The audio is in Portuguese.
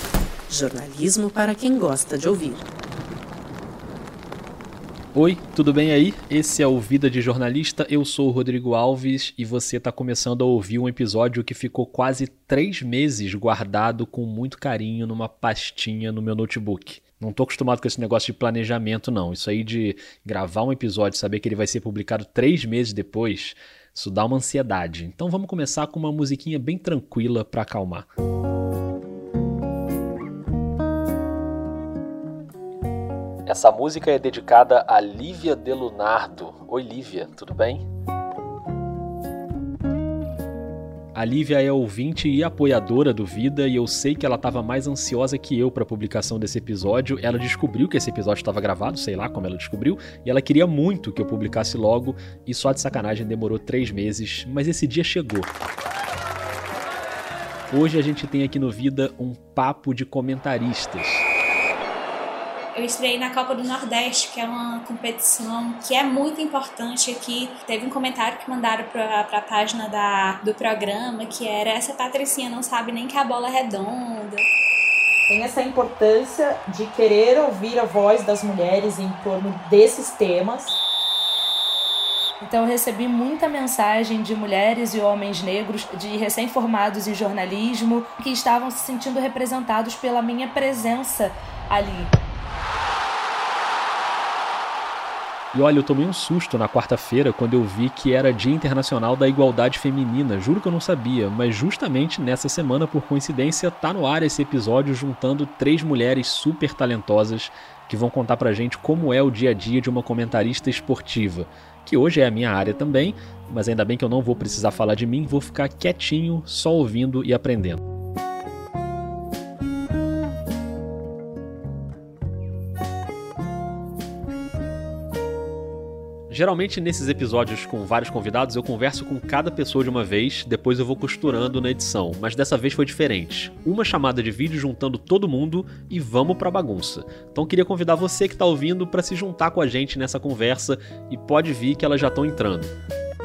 Jornalismo para quem gosta de ouvir. Oi, tudo bem aí? Esse é o Vida de Jornalista. Eu sou o Rodrigo Alves e você está começando a ouvir um episódio que ficou quase três meses guardado com muito carinho numa pastinha no meu notebook. Não estou acostumado com esse negócio de planejamento, não. Isso aí de gravar um episódio e saber que ele vai ser publicado três meses depois isso dá uma ansiedade. Então vamos começar com uma musiquinha bem tranquila para acalmar. Essa música é dedicada a Lívia Delunardo. Oi, Lívia, tudo bem? A Lívia é ouvinte e apoiadora do Vida e eu sei que ela estava mais ansiosa que eu para a publicação desse episódio. Ela descobriu que esse episódio estava gravado, sei lá como ela descobriu, e ela queria muito que eu publicasse logo e só de sacanagem demorou três meses, mas esse dia chegou. Hoje a gente tem aqui no Vida um papo de comentaristas. Eu estreiei na Copa do Nordeste, que é uma competição que é muito importante aqui. Teve um comentário que mandaram para a página da, do programa que era essa Patricinha não sabe nem que a bola é redonda. Tem essa importância de querer ouvir a voz das mulheres em torno desses temas. Então eu recebi muita mensagem de mulheres e homens negros, de recém-formados em jornalismo, que estavam se sentindo representados pela minha presença ali. E olha, eu tomei um susto na quarta-feira quando eu vi que era Dia Internacional da Igualdade Feminina. Juro que eu não sabia, mas justamente nessa semana, por coincidência, tá no ar esse episódio juntando três mulheres super talentosas que vão contar pra gente como é o dia a dia de uma comentarista esportiva, que hoje é a minha área também, mas ainda bem que eu não vou precisar falar de mim, vou ficar quietinho, só ouvindo e aprendendo. Geralmente nesses episódios com vários convidados eu converso com cada pessoa de uma vez, depois eu vou costurando na edição, mas dessa vez foi diferente. Uma chamada de vídeo juntando todo mundo e vamos pra bagunça. Então queria convidar você que tá ouvindo para se juntar com a gente nessa conversa e pode vir que elas já estão entrando.